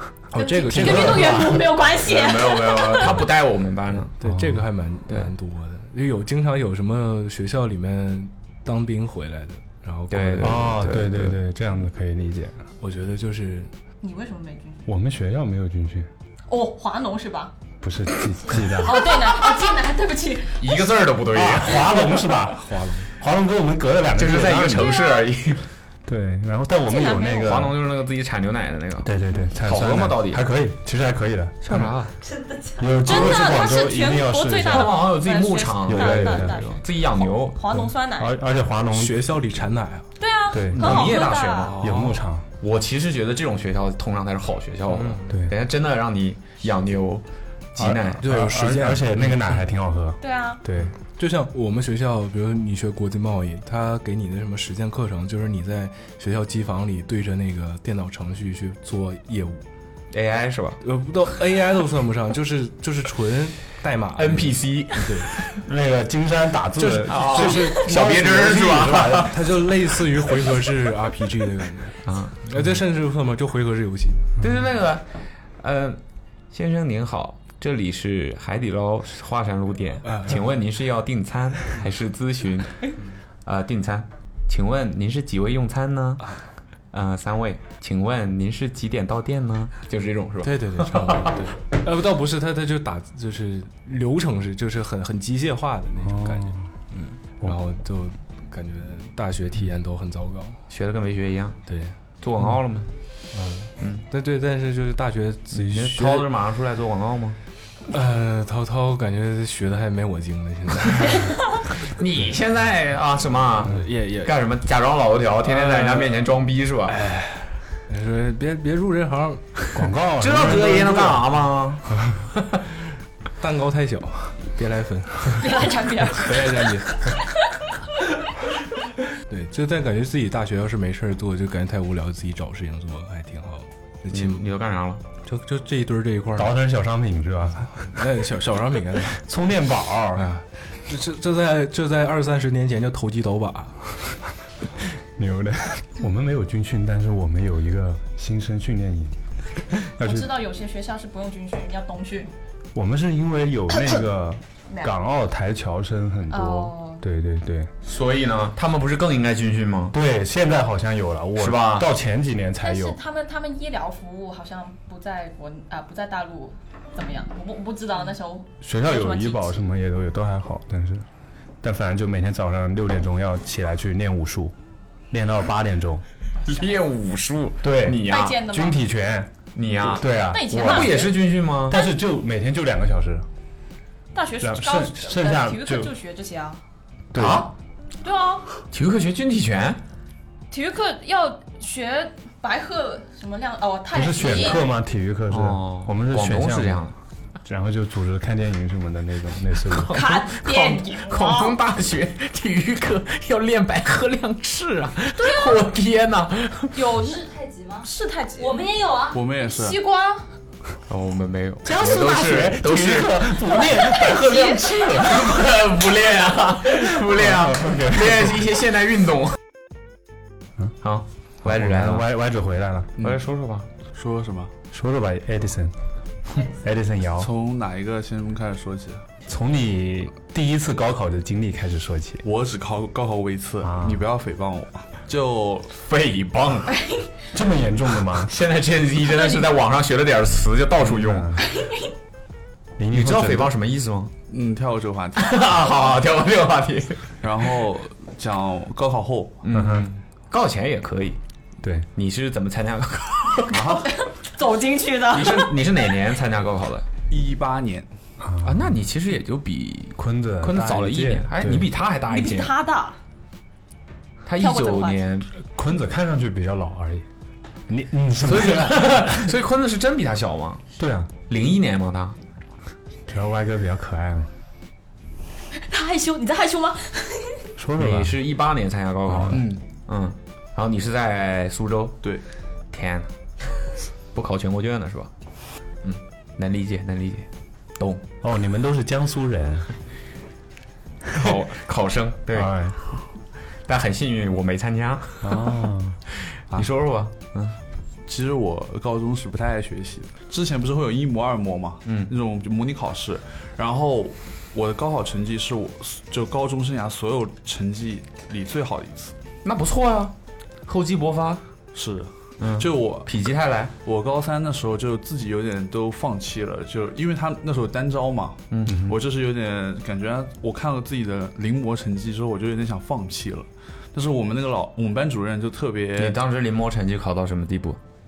哦，这个嗯这跟运动个员没有关系。 没有没有，没有他不带我们 班的。对这个还蛮哦对蛮多的，就有经常有什么学校里面当兵回来的，然后过来对对哦，对对对对对，这样子可以理解。我觉得就是你为什么没军训？我们学校没有军训，哦，华农是吧？不是 记记 得哦，对呢，我记得，对不起，一个字儿都不对，华龙是吧？华龙，华龙跟我们隔了两个 就月，是在一个城市而已。对，然后但我们有那个华农就是那个自己产牛奶的那个，对对对，产好酸喝吗奶到底还可以，其实还可以的。叫啥？有机真会的，去他广州是一定全要国试一最大下他的。们好像有自己牧场啊大有的有大的大学自己养牛。华农酸嗯奶，而而且华农学校里产奶啊，对啊，对很好农业喝大学的嘛。有牧场，我其实觉得这种学校通常才是好学校的，对人家真的让你养牛、挤啊奶，对，有实践而。且那个奶还挺好喝。对啊， 对，就像我们学校，比如你学国际贸易，他给你的什么实践课程，就是你在学校机房里对着那个电脑程序去做业务， AI 是吧？呃，不都 AI 都算不上，就是就是纯代啊码 NPC 对，那个金山打字就是 就是小别针儿是吧？吧？ 它就类似于回合式 RPG 的感觉啊，呃，这甚至算吗？就回合式游戏，就是那个，呃，先生您好，这里是海底捞华山路店，啊请问您是要订餐还是 咨询？啊、订餐，请问您是几位用餐呢？呃，三位，请问您是几点到店呢？就是这种是吧？对对对，差不多对。呃，倒不是，它它就打就是流程是就是很很机械化的那种感觉，哦嗯，然后就感觉大学体验都很糟糕，学的跟没学一样，对。做广告了吗？嗯但对，但是就是大学自己你学，涛子马上出来做广告吗？呃，涛涛感觉学的还没我精呢，现在 你现在啊什么啊嗯也也哎干什么？假装老油条，天天在人家面前装逼是吧？说别别入这行，广告，啊知道哥爷能干啥吗？嗯蛋糕太小，别来分，别来沾边儿。 别来沾边。 对，就但感觉自己大学要是没事儿做，就感觉太无聊，自己找事情做还挺好。就你起码嗯你都干啥了？就就这一堆儿这一块搞儿，点小商品是吧？哎哎，小小商品啊，啊 充电宝，啊，这这这在这在二三十年前叫投机倒把，牛的。 我们没有军训，但是我们有一个新生训练 营，要我去知道有些学校是不用军训，要冬训。我们是因为有那 个没有港澳台侨生很多哦，对对对所以呢，他们不是更应该军训吗？对，现在好像有了，我是吧到前几年才但是有，他们他们医疗服务好像不在国啊、不在大陆怎么样？我不我不知道那时候学校什有么医体保制什么也都有，都还好，但是但反正就每天早上六点钟要起来去练武术，练到八点 钟，练武术，对你呀、拜见的军吗？体拳，你呀、对啊那，以前我大不学也是军训吗？但是就每天就两个小时，大学是然后高剩剩下呃体育课就就学这些啊。对，啊，对啊，体育课学军体拳，体育课要学白鹤什么亮哦，太不阳是选第一课吗？体育课是，哦我们是广选东项是这样目，然后就组织看电影什么的那种 类 似于。 看电影广啊东大学体育课要练白鹤亮翅啊！我天哪！有日太极吗？是太极，我们也有啊，我们也是，西 瓜哦，我们没有，江苏大学都是不练白鹤亮翅， 不练啊，不练啊， 练一些现代运动。好，嗯歪着来了，歪歪着回来了，我来说说吧。说什么？说说吧，Edison，Edison 姚，从哪一个先开始说起？从你第一次高考的经历开始说起。我只考高考过一次，你不要诽谤我。就诽谤，？这么严重的吗 现在 Gen Z 真的是在网上学了点词就到处用。 零零你知道后诽整谤什么意思吗？嗯，跳过这个话题，啊， 好好，跳过这个话题。然后讲高考后，嗯哼，高考前也可以。对，你是怎么参加高考？走进去的你。是你是哪年参加高考的？一八年，啊，那你其实也就比坤子坤子早了一大届年，哎，对你比他还大一你比届。他大，他一跳过这个九话题年，坤子看上去比较老而已。你你什么所以？ 所以坤子是真比他小吗？ 对啊，零一年吗？他主要歪哥比较可爱嘛。他害羞，你在害羞吗？说说吧你，是一八年参加高考的，嗯，嗯，然后你是在苏州，对，天呐，不考全国卷了是吧？嗯，能理解，能理 解，懂。哦，你们都是江苏人，考考生 对，哎但很幸运我没参加。哦，啊 你说说吧，其实我高中是不太爱学习的，之前不是会有一模二模嘛，嗯，那种就模拟考试，然后我的高考成绩是我就高中生涯所有成绩里最好的一次，那不错啊，厚积薄发，是的，嗯就我否极泰来。我高三的时候就自己有点都放弃了，就因为他那时候单招嘛，嗯，我就是有点感觉，我看了自己的临摹成绩之后，我就有点想放弃了。但是我们那个老我们班主任就特你别，当时临摹成绩考到什么地步？